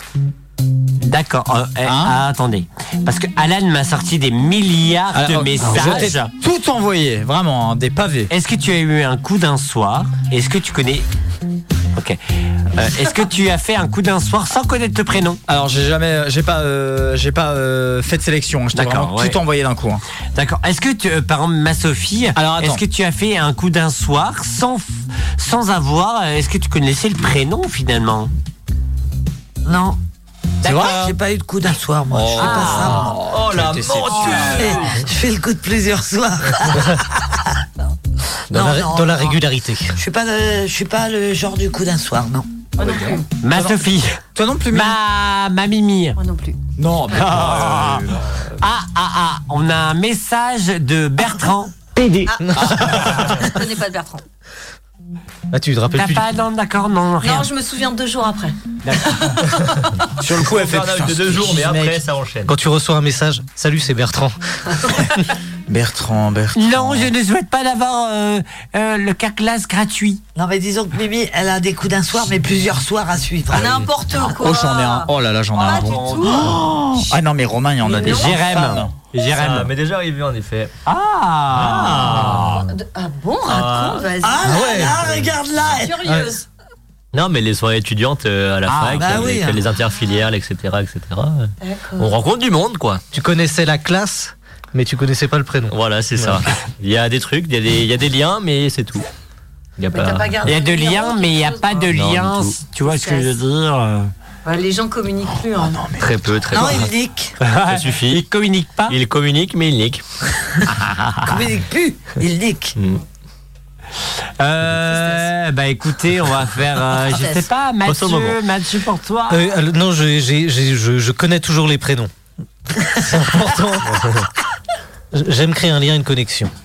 D'accord, euh, Hein eh, ah, attendez. Parce que Alan m'a sorti des milliards Alors, de je messages. t'ai tout envoyé, vraiment, hein, des pavés. Est-ce que tu as eu un coup d'un soir Est-ce que tu connais. Ok. Euh, Est-ce que tu as fait un coup d'un soir sans connaître le prénom Alors, j'ai jamais, j'ai pas, euh, j'ai pas euh, fait de sélection. Je t'ai D'accord, vraiment ouais. tout envoyé d'un coup. hein. D'accord. Est-ce que, tu, euh, par exemple, ma Sophie, Alors, attends. est-ce que tu as fait un coup d'un soir sans, f- sans avoir. euh, Est-ce que tu connaissais le prénom finalement Non. D'accord. J'ai pas eu de coup d'un soir, moi. je fais pas ça. Oh, la Je fais- Je fais le coup de plusieurs soirs. Dans la- dans la régularité. Je suis pas, le- je suis pas le genre du coup d'un soir, non. Ma Sophie. Toi non plus, Ma, ma Mimi. Moi non plus. Non, ah, ah, ah, ah, on a un message de Bertrand. PD. Je connais pas de Bertrand. Ah, tu te rappelles T'as plus. du- pas, non, d'accord, non, rien. Non, je me souviens deux jours après. Sur le coup, elle fait burn-out de deux jours, mais après, ça enchaîne. Quand tu reçois un message, salut, c'est Bertrand. Bertrand, Bertrand. Non, je ne souhaite pas d'avoir euh, euh, le carclasse gratuit. Non, mais disons que Mimi, elle a des coups d'un soir, mais plusieurs soirs à suivre. Ah, N'importe quoi. Oh, j'en ai un. Oh là là, j'en ai un. bon. tout. Oh. ah non, mais Romain, il y en a des. Jérém. Ça m'est déjà arrivé en effet. Ah Ah bon, raconte, vas-y. Ah, ouais. là, regarde là. Je suis curieuse. Non, mais les soirées étudiantes euh, à la Ah, fac, bah avec oui, hein. les interfiliales, etc., etc. D'accord. On rencontre du monde, quoi. Tu connaissais la classe, mais tu connaissais pas le prénom. Voilà, c'est ça. Il y a des trucs, il y a des, il y a des liens, mais c'est tout. Il y a pas. Il y a de liens, mais il n'y a pas de Non, du liens. tout. Tu vois ce que je veux dire euh. Ouais, les gens communiquent plus. hein. Très peu, très peu. nique. Ça suffit. Il communique pas. Il communique, mais il nique. Mm. communique plus, il nique. Euh, bah écoutez, on va faire, Ah, euh, bah, je sais pas, Pas sur le Mathieu, moment. Mathieu pour toi. Euh, alors, non, j'ai- j'ai- j'ai- je, je connais toujours les prénoms. C'est important. J'aime créer un lien, une connexion.